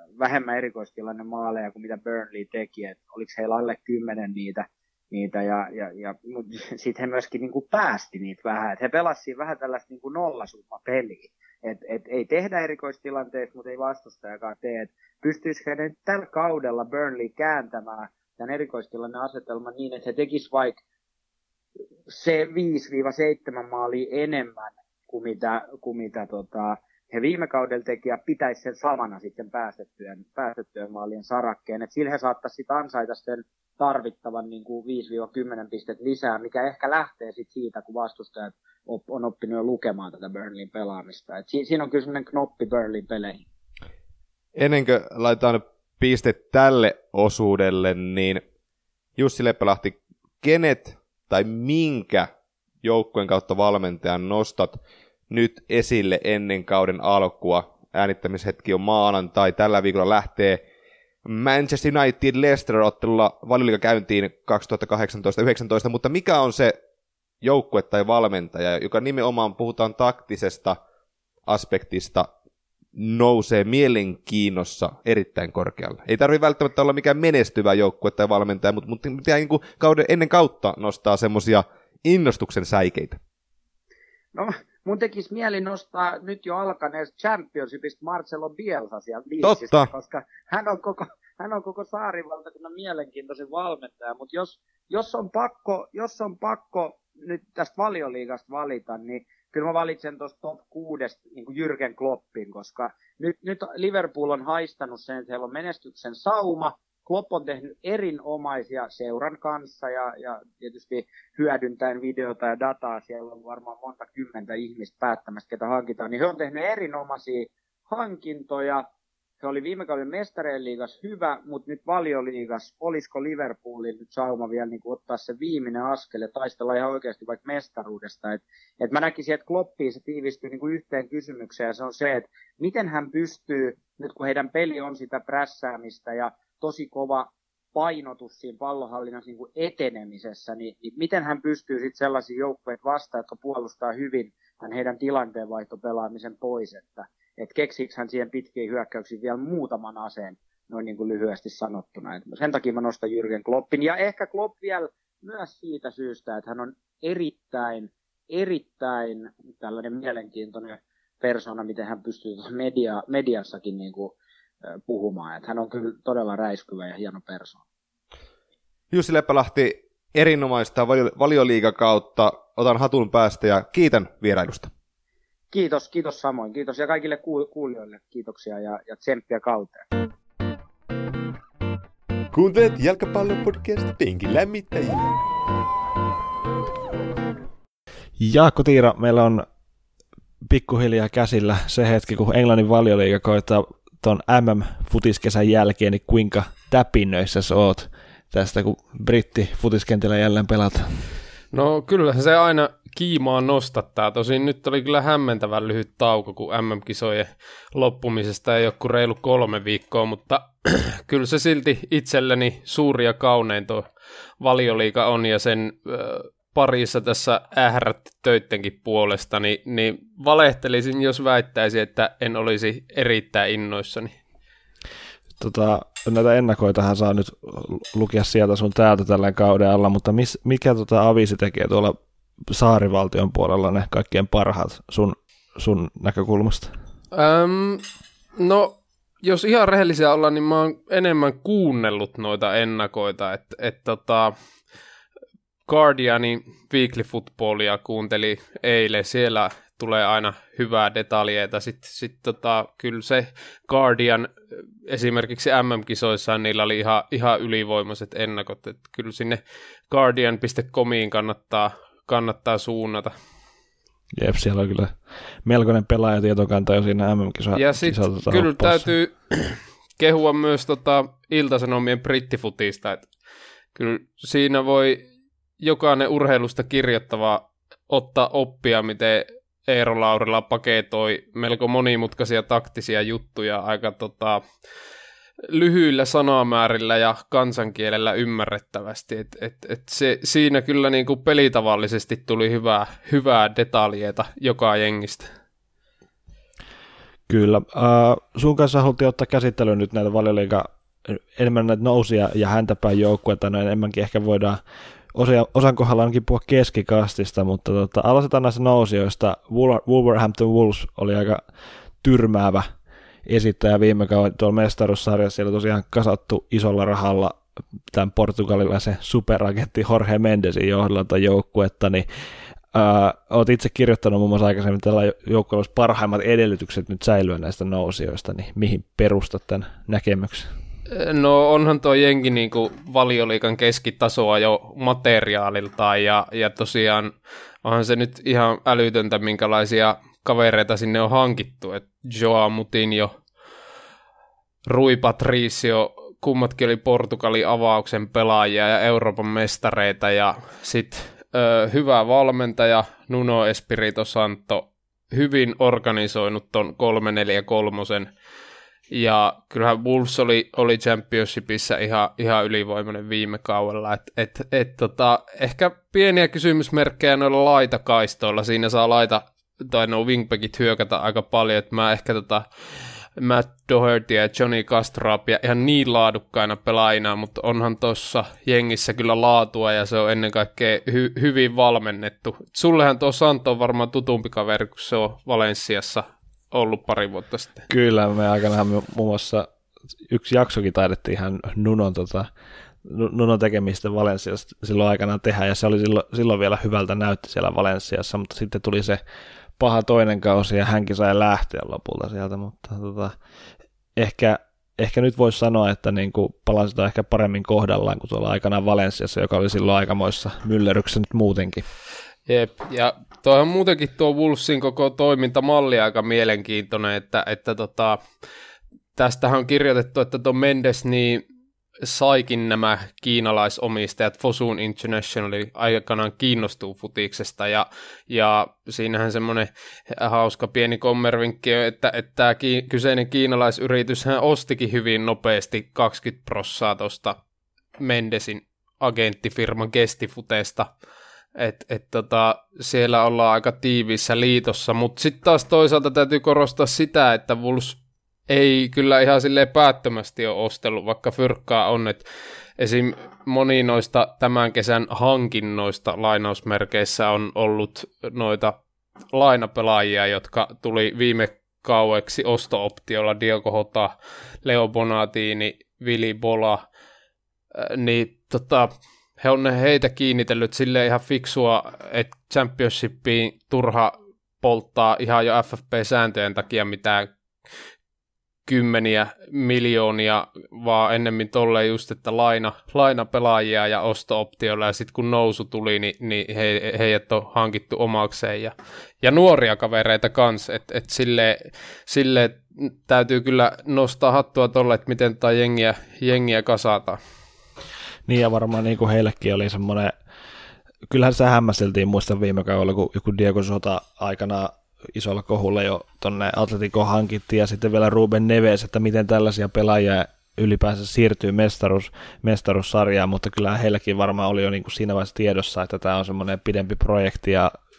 vähemmän erikoistilanne maaleja kuin mitä Burnley teki. Et oliko heillä alle kymmenen niitä niitä ja, ja, ja sitten he myöskin niin kuin päästi niitä vähän, että he pelasivat vähän tällaista niin kuin nollasumma peliä, et, et ei tehdä erikoistilanteessa, mutta ei vastustajakaan tee, että pystyisikö he tällä kaudella Burnley kääntämään tämän erikoistilanne asetelman niin, että he tekisivät vaikka se 5-7 maalia enemmän kuin mitä, kuin mitä tota, he viime kaudella teki ja pitäisi sen samana sitten päästettyjen, päästettyjen maalien sarakkeen. Et sillä he saattaisi sitten ansaita sen tarvittavan niin kuin 5-10 pistet lisää, mikä ehkä lähtee sit siitä, kun vastustajat on oppinut jo lukemaan tätä Burnleyn pelaamista. Et siinä on kyllä sellainen knoppi Burnleyn peleihin. Ennen kuin laitetaan piste tälle osuudelle, niin Jussi Leppälahti, kenet tai minkä joukkueen kautta valmentajan nostat nyt esille ennen kauden alkua äänittämishetki on maanantai. Tällä viikolla lähtee Manchester United Leicester-ottelulla valioliiga käyntiin 2018-19, mutta mikä on se joukkue tai valmentaja, joka nimenomaan puhutaan taktisesta aspektista, nousee mielenkiinnossa erittäin korkealle. Ei tarvitse välttämättä olla mikään menestyvä joukkue tai valmentaja, mutta, mutta pitää niin kuin kauden ennen kautta nostaa semmoisia innostuksen säikeitä. No, mun tekisi mieli nostaa nyt jo alkaneesta Championshipista Marcelo Bielsa sieltä Totta. koska hän on koko, hän on koko saarivaltakunnan mielenkiintoisen valmentaja, mutta jos, jos, on pakko, jos on pakko nyt tästä valioliigasta valita, niin kyllä mä valitsen tuosta top kuudesta niin kuin Jürgen Kloppin, koska nyt, nyt Liverpool on haistanut sen, että heillä on menestyksen sauma, Klopp on tehnyt erinomaisia seuran kanssa ja, ja tietysti hyödyntäen videota ja dataa, siellä on varmaan monta kymmentä ihmistä päättämässä, ketä hankitaan, niin he on tehnyt erinomaisia hankintoja. He oli viime kauden mestareen liigas hyvä, mutta nyt valioliigas, olisiko Liverpoolin nyt sauma vielä niin ottaa se viimeinen askel ja taistella ihan oikeasti vaikka mestaruudesta. Et, et mä näkisin, että Kloppiin se tiivistyy niin kuin yhteen kysymykseen ja se on se, että miten hän pystyy, nyt kun heidän peli on sitä prässäämistä ja tosi kova painotus siinä pallohallinnassa niin kuin etenemisessä, niin, niin miten hän pystyy sitten sellaisiin joukkueet vastaan, jotka puolustaa hyvin tämän heidän tilanteenvaihtopelaamisen pois, että et keksiikö hän siihen pitkiin hyökkäyksiin vielä muutaman aseen, noin niin kuin lyhyesti sanottuna. Et sen takia mä nostan Jürgen Kloppin, ja ehkä Klopp vielä myös siitä syystä, että hän on erittäin, erittäin tällainen mielenkiintoinen persona, miten hän pystyy media, mediassakin niin kuin puhumaan. Että hän on kyllä todella räiskyvä ja hieno persoona. Jussi Leppälahti, erinomaista valioliigakautta. Otan hatun päästä ja kiitän vierailusta. Kiitos, kiitos samoin. Kiitos ja kaikille kuulijoille kiitoksia ja, ja tsemppiä kauteen. Kuuntelet jalkapallopodcast Penkin lämmittäjiä. Jaakko Tiira, meillä on pikkuhiljaa käsillä se hetki, kun Englannin valioliiga koittaa tuon MM-futiskesän jälkeen, niin kuinka täpinnöissä sä oot tästä, kun britti futiskentillä jälleen pelata? No kyllä se aina kiimaa nostattaa. Tosin nyt oli kyllä hämmentävän lyhyt tauko, kun MM-kisojen loppumisesta ei ole kuin reilu kolme viikkoa, mutta kyllä se silti itselleni suuri ja kaunein tuo valioliika on ja sen parissa tässä ährätti töittenkin puolesta, niin, niin valehtelisin, jos väittäisin, että en olisi erittäin innoissani. Tota, näitä ennakoitahan saa nyt lukea sieltä sun täältä tällä kauden alla, mutta mis, mikä tota Avisi tekee tuolla saarivaltion puolella ne kaikkien parhaat sun, sun näkökulmasta? Öm, no, jos ihan rehellisiä ollaan, niin mä oon enemmän kuunnellut noita ennakoita, että et, tota, Guardianin Weekly Footballia kuunteli eilen, siellä tulee aina hyvää detaljeita. Sitten sit tota, kyllä se Guardian esimerkiksi MM-kisoissaan niillä oli ihan, ihan ylivoimaiset ennakot. Et kyllä sinne guardian.comiin kannattaa, kannattaa suunnata. Jep, siellä on kyllä melkoinen pelaajatietokanta jo siinä MM-kisoissa. Ja sitten kyllä oppoissa. täytyy kehua myös tota Iltasanomien brittifutista, että kyllä siinä voi jokainen urheilusta kirjoittava ottaa oppia, miten Eero Laurila paketoi melko monimutkaisia taktisia juttuja aika tota, lyhyillä sanamäärillä ja kansankielellä ymmärrettävästi. Et, et, et se, siinä kyllä niin kuin pelitavallisesti tuli hyvää, hyvää detaljeita joka jengistä. Kyllä. Uh, sun kanssa haluttiin ottaa käsittelyyn nyt näitä valioliiga enemmän näitä nousia ja häntäpäin joukkueita, no enemmänkin ehkä voidaan osia, osan kohdalla ainakin puhua keskikastista, mutta tota, aloitetaan näistä nousijoista. Wolverhampton Wolves oli aika tyrmäävä esittäjä viime kauden tuolla mestaruussarjassa. Siellä tosiaan kasattu isolla rahalla tämän portugalilaisen superagentti Jorge Mendesin johdolla joukkuetta, niin Uh, olet itse kirjoittanut muun muassa aikaisemmin, että tällä joukkueella olisi parhaimmat edellytykset nyt säilyä näistä nousijoista, niin mihin perustat tämän näkemyksen? No onhan tuo jengi niin kuin valioliikan keskitasoa jo materiaaliltaan ja, ja tosiaan onhan se nyt ihan älytöntä, minkälaisia kavereita sinne on hankittu. Et Joa Mutinho, Rui Patricio, kummatkin oli Portugalin avauksen pelaajia ja Euroopan mestareita ja sitten hyvä valmentaja Nuno Espirito Santo, hyvin organisoinut ton 3-4-3. Ja kyllähän Wolves oli, oli Championshipissa ihan, ihan ylivoimainen viime kaudella. Et, et, et, tota, ehkä pieniä kysymysmerkkejä noilla laitakaistoilla. Siinä saa laita, tai no wingbackit hyökätä aika paljon. Että mä ehkä tota, Matt Doherty ja Johnny Castrapia ihan niin laadukkaina pelaajina, mutta onhan tuossa jengissä kyllä laatua ja se on ennen kaikkea hy- hyvin valmennettu. Sullehan tuo Santo on varmaan tutumpi kaveri, kun se on Valensiassa ollut pari vuotta sitten. Kyllä, me aikanaan muun muassa yksi jaksokin taidettiin ihan Nunon, tota, Nunon tekemistä Valensiassa silloin aikanaan tehdä, ja se oli silloin, silloin vielä hyvältä näytti siellä Valensiassa, mutta sitten tuli se paha toinen kausi ja hänkin sai lähteä lopulta sieltä, mutta tota, ehkä, ehkä nyt voisi sanoa, että niin kuin palasit ehkä paremmin kohdallaan kuin tuolla aikanaan Valensiassa, joka oli silloin aikamoissa myllerryksessä nyt muutenkin. Jep, ja tuohon muutenkin tuo Wolfsin koko toimintamalli aika mielenkiintoinen, että, että tota, tästähän on kirjoitettu, että tuo Mendes, niin saikin nämä kiinalaisomistajat Fosun Internationali aikanaan kiinnostuu futiksesta ja, ja siinähän semmoinen hauska pieni kommervinkki on, että, että tämä kyseinen kiinalaisyritys hän ostikin hyvin nopeasti 20 prossaa tuosta Mendesin agenttifirman Gestifuteesta, että et tota, siellä ollaan aika tiiviissä liitossa, mutta sitten taas toisaalta täytyy korostaa sitä, että Wolves ei kyllä ihan sille päättömästi ole ostellut, vaikka fyrkkaa on, että esim. moni noista tämän kesän hankinnoista lainausmerkeissä on ollut noita lainapelaajia, jotka tuli viime kaueksi osto-optiolla Diogo Hota, Leo Bonatini, Vili Bola, äh, niin tota, he on heitä kiinnitellyt sille ihan fiksua, että Championshipiin turha polttaa ihan jo FFP-sääntöjen takia mitään kymmeniä miljoonia, vaan ennemmin tolleen just, että laina, lainapelaajia ja osto-optioilla, ja sitten kun nousu tuli, niin, niin he, heidät on hankittu omakseen, ja, ja nuoria kavereita kans, että et sille, sille täytyy kyllä nostaa hattua tolle, että miten tätä jengiä, jengiä kasataan. Niin ja varmaan niin kuin heillekin oli semmoinen, kyllähän se hämmästeltiin muistan viime kaudella, kun joku Diego Sota aikana isolla kohulla jo tonne Atletico hankittiin ja sitten vielä Ruben Neves, että miten tällaisia pelaajia ylipäänsä siirtyy mestaruus, mestaruussarjaan, mutta kyllä heilläkin varmaan oli jo niin kuin siinä vaiheessa tiedossa, että tämä on semmoinen pidempi projekti ja